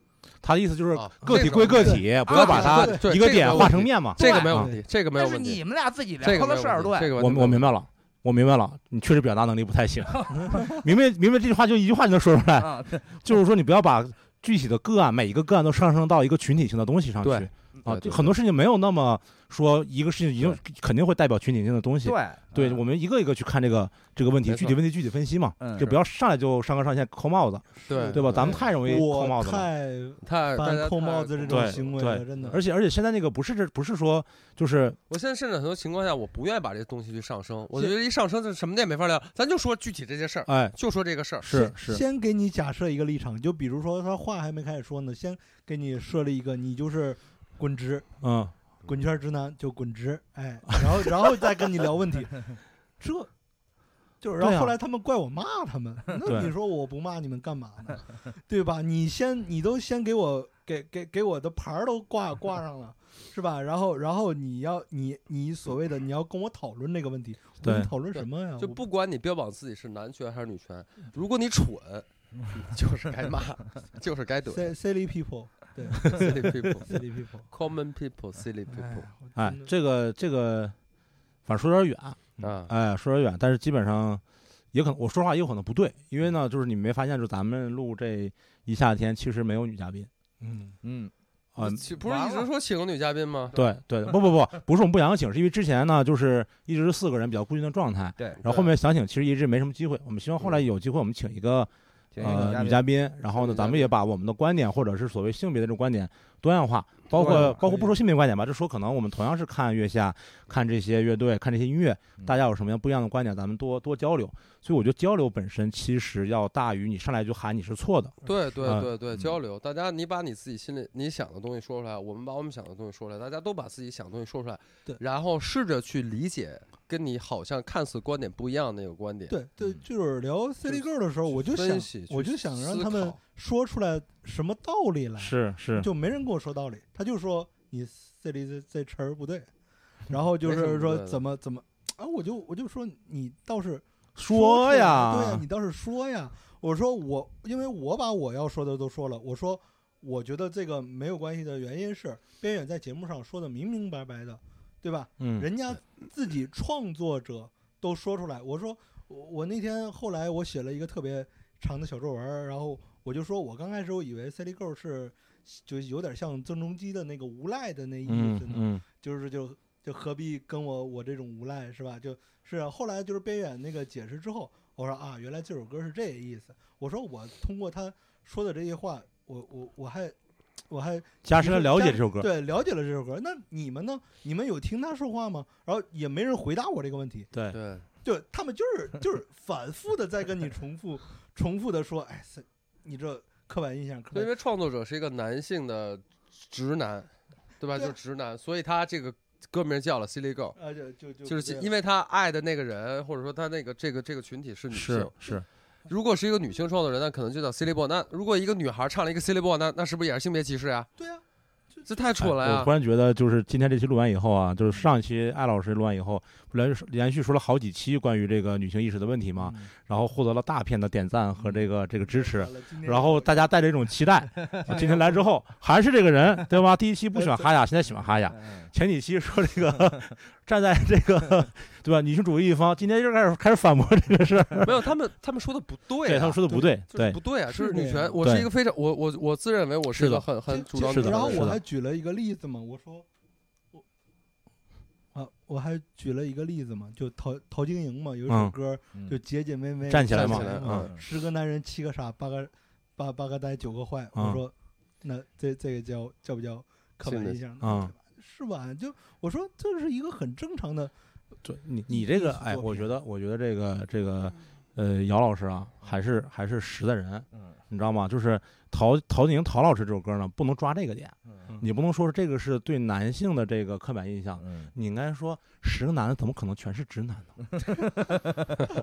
他的意思就是啊个体这个归个对体，不要把它对一个点画成，面嘛。这个对没有问题这个没那有是问题，你们俩自己这聊个没的有事儿，问题，这对。个我完全我没有问题明白了，我明白了，你确实表达能力不太行。明白明白，这句话就一句话就能说出来，啊， 就是说你不要把具体的个案每一个个案都上升到一个群体性的东西上去对啊对，就对很多事情没有那么说一个事情一定肯定会代表群体性的东西。对对，嗯我们一个一个去看这个这个问题，没错具体问题具体分析嘛，嗯就不要上来就上纲上线扣帽子，对对吧？咱们对太容易扣我帽子了。太太大家犯扣太帽子这对种行为了，真的。而且而且现在那个不是这不是说就是我现在甚至很多情况下，我不愿意把这东西去上升，我觉得一上升，这什么也没法聊，咱就说具体这些事儿，哎就说这个事儿。是先是先给你假设一个立场，就比如说他话还没开始说呢，先给你设立一个，你就是滚直，嗯滚圈直男就滚直，哎，然后然后再跟你聊问 题，这就是，然对后啊后来他们怪我骂他 们，那对你说我不骂你们干嘛呢？ 对吧？你先你都先给我给给给我的牌儿都挂挂上了，是吧？然后然后你要你你所谓的你要跟我讨论这个问题，我跟你对讨论什么呀？就我不管你标榜自己是男权还是女权，如果你蠢，就是该骂，就是该 怼。 silly silly people Silly people, silly people。 common people, silly people 哎我哎真，的这个这个，反正说有点远，啊，哎，说有点远，但是基本上也可能我说话也有可能不对，因为呢，就是你没发现，就咱们录这一夏天其实没有女嘉宾嗯，嗯，啊。其不是一直说请女嘉宾吗？对对，不不不，不是我们不想请，是因为之前呢，就是一直是四个人比较固定的状态，对，然后后面想请，其实一直没什么机会。我们希望后嗯来有机会，我们请一个请一个呃女女嘉嘉宾，然后呢，咱们也把我们的观点或者是所谓性别的这种观点多样化，包多样括化包可括以不说性别观点吧，就说可能我们同样是看月下、看这些乐队、看这些音乐，嗯大家有什么样不一样的观点，咱们多多交流。所以我觉得交流本身其实要大于你上来就喊你是错的。对啊对对对，嗯交流，大家你把你自己心里你想的东西说出来，我们把我们想的东西说出来，大家都把自己想的东西说出来，对然后试着去理解跟你好像看似观点不一样的那个观点，对对，嗯就是聊 City Girl 的时候，我就分想析，我去就想让思他们考说出来什么道理来，是是，就没人跟我说道理，他就说你这里这这词儿 不对，然后就没什么是不对说的怎么怎么，啊，我就我就说你倒是说出来呀对呀，你倒是 说呀，我说我因为我把我要说的都说了，我说我觉得这个没有关系的原因是边远在节目上说的明明白白的，对吧？嗯，人家自己创作者都说出来。我说我我那天后来我写了一个特别长的小作文儿，然后我就说我刚开始我以为 Silly Girl 是就有点像郑中基的那个无赖的那意嗯思呢，嗯就是就就何必跟我我这种无赖是吧？就是啊后来就是边远那个解释之后，我说啊，原来这首歌是这个意思。我说我通过他说的这些话，我我我还我还加深了了解这首歌。对，了解了这首歌。那你们呢？你们有听他说话吗？然后也没人回答我这个问题。对对对他们就是就是反复的在跟你重复、重复的说，哎，是你这刻板印象，刻对，因板为创作者是一个男性的直男，对吧？对就直男，所以他这个歌名叫了 Silly Girl，啊，就就就就是因为他爱的那个人，或者说他那个这个这个群体是女是性。是，如果是一个女性创作人，那可能就叫 Silly Boy。那如果一个女孩唱了一个 Silly Boy，那那是不是也是性别歧视呀、对啊，这太蠢了哎我呀突！然觉得，就是今天这期录完以后啊，就是上一期艾老师录完以后，不连连续说了好几期关于这个女性意识的问题嘛，嗯然后获得了大片的点赞和这个这个支持 完。了今天然后大家带着一种期待，啊今天来之后还是这个人，对吧？第一期不喜欢哈雅，现在喜欢哈 雅。嗯前几期说这个站在这个对吧女性主义一方，今天又开始开始反驳这个事儿，没有，他们他们说的不对、啊，对他们说的不对，就是对不对啊，就是是女这权。样我是对一个非常我我我自认为我是是一个的很很主就张是女的权然后人是我的还举了一个例子嘛，我说我啊，我还举了一个例子嘛，就陶陶晶莹嘛，有一首嗯歌嗯就结结妹妹站起来嘛站起嗯嘛嗯十个男人七个傻，八个八八个呆九个坏。嗯我说，那这这个叫叫不叫刻板性的印象？嗯，是吧？就我说这是一个很正常的，对你你这个艺术哎，作我品觉得我觉得这个这个呃姚老师啊，还是还是实在人，嗯你知道吗？就是陶陶晶莹陶老师这首歌呢，不能抓这个点，嗯嗯你不能说这个是对男性的这个刻板印象，嗯，你应该说十个男的怎么可能全是直男呢？